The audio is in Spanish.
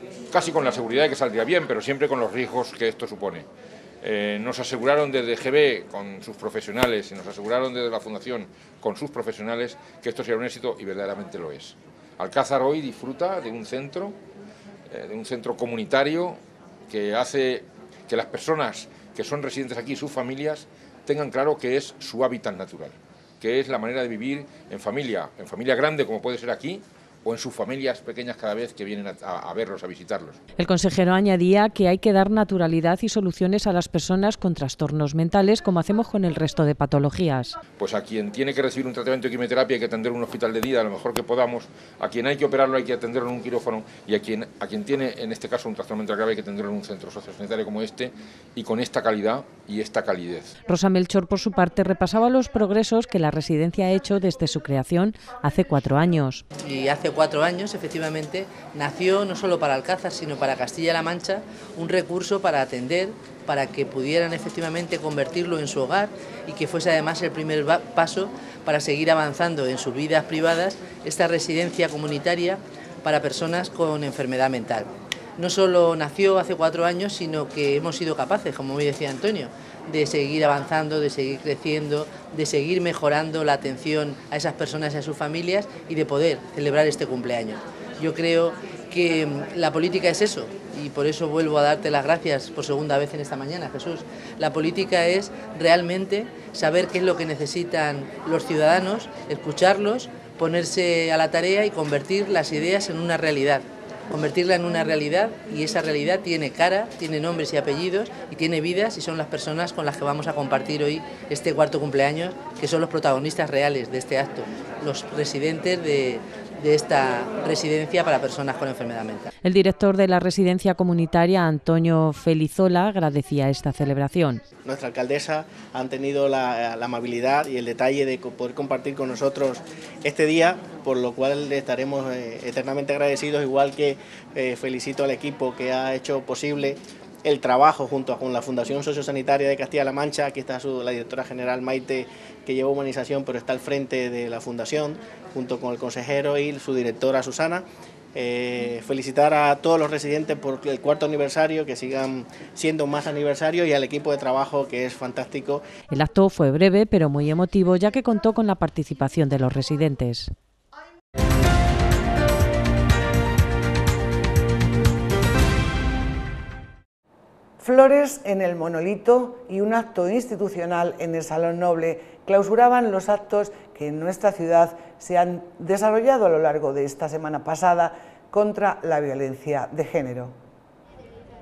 casi con la seguridad de que saldría bien, pero siempre con los riesgos que esto supone. Eh, nos aseguraron desde GB con sus profesionales y nos aseguraron desde la Fundación con sus profesionales que esto sería un éxito y verdaderamente lo es. Alcázar hoy disfruta de un centro, eh, de un centro comunitario que hace que las personas que son residentes aquí sus familias tengan claro que es su hábitat natural, que es la manera de vivir en familia, en familia grande como puede ser aquí, o en sus familias pequeñas cada vez que vienen a, verlos, a visitarlos. El consejero añadía que hay que dar naturalidad y soluciones a las personas con trastornos mentales, como hacemos con el resto de patologías. Pues a quien tiene que recibir un tratamiento de quimioterapia hay que atender en un hospital de día, a lo mejor que podamos. A quien hay que operarlo hay que atenderlo en un quirófano y a quien, a quien tiene, en este caso, un trastorno mental grave hay que atenderlo en un centro sociosanitario como este y con esta calidad y esta calidez. Rosa Melchor, por su parte, repasaba los progresos que la residencia ha hecho desde su creación hace cuatro años. Y hace cuatro años, efectivamente, nació no solo para Alcázar, sino para Castilla-La Mancha, un recurso para atender, para que pudieran efectivamente convertirlo en su hogar y que fuese además el primer paso para seguir avanzando en sus vidas privadas esta residencia comunitaria para personas con enfermedad mental. No solo nació hace cuatro años, sino que hemos sido capaces, como me decía Antonio, de seguir avanzando, de seguir creciendo, de seguir mejorando la atención a esas personas y a sus familias y de poder celebrar este cumpleaños. Yo creo que mm, la política es eso y por eso vuelvo a darte las gracias por segunda vez en esta mañana, Jesús. La política es realmente saber qué es lo que necesitan los ciudadanos, escucharlos, ponerse a la tarea y convertir las ideas en una realidad convertirla en una realidad y esa realidad tiene cara, tiene nombres y apellidos y tiene vidas y son las personas con las que vamos a compartir hoy este cuarto cumpleaños, que son los protagonistas reales de este acto, los residentes de, de esta residencia para personas con enfermedad mental. El director de la residencia comunitaria, Antonio Felizola, agradecía esta celebración. Nuestra alcaldesa han tenido la, amabilidad y el detalle de poder compartir con nosotros este día, por lo cual le estaremos eh, eternamente agradecidos, igual que eh, felicito al equipo que ha hecho posible el trabajo junto con la Fundación Sociosanitaria de Castilla-La Mancha. Aquí está la directora general Maite, que lleva humanización, pero está al frente de la Fundación, junto con el consejero y su directora Susana. Eh, felicitar a todos los residentes por el cuarto aniversario, que sigan siendo más aniversarios y al equipo de trabajo que es fantástico. El acto fue breve pero muy emotivo ya que contó con la participación de los residentes. Flores en el monolito y un acto institucional en el Salón Noble clausuraban los actos que en nuestra ciudad se han desarrollado a lo largo de esta semana pasada contra la violencia de género.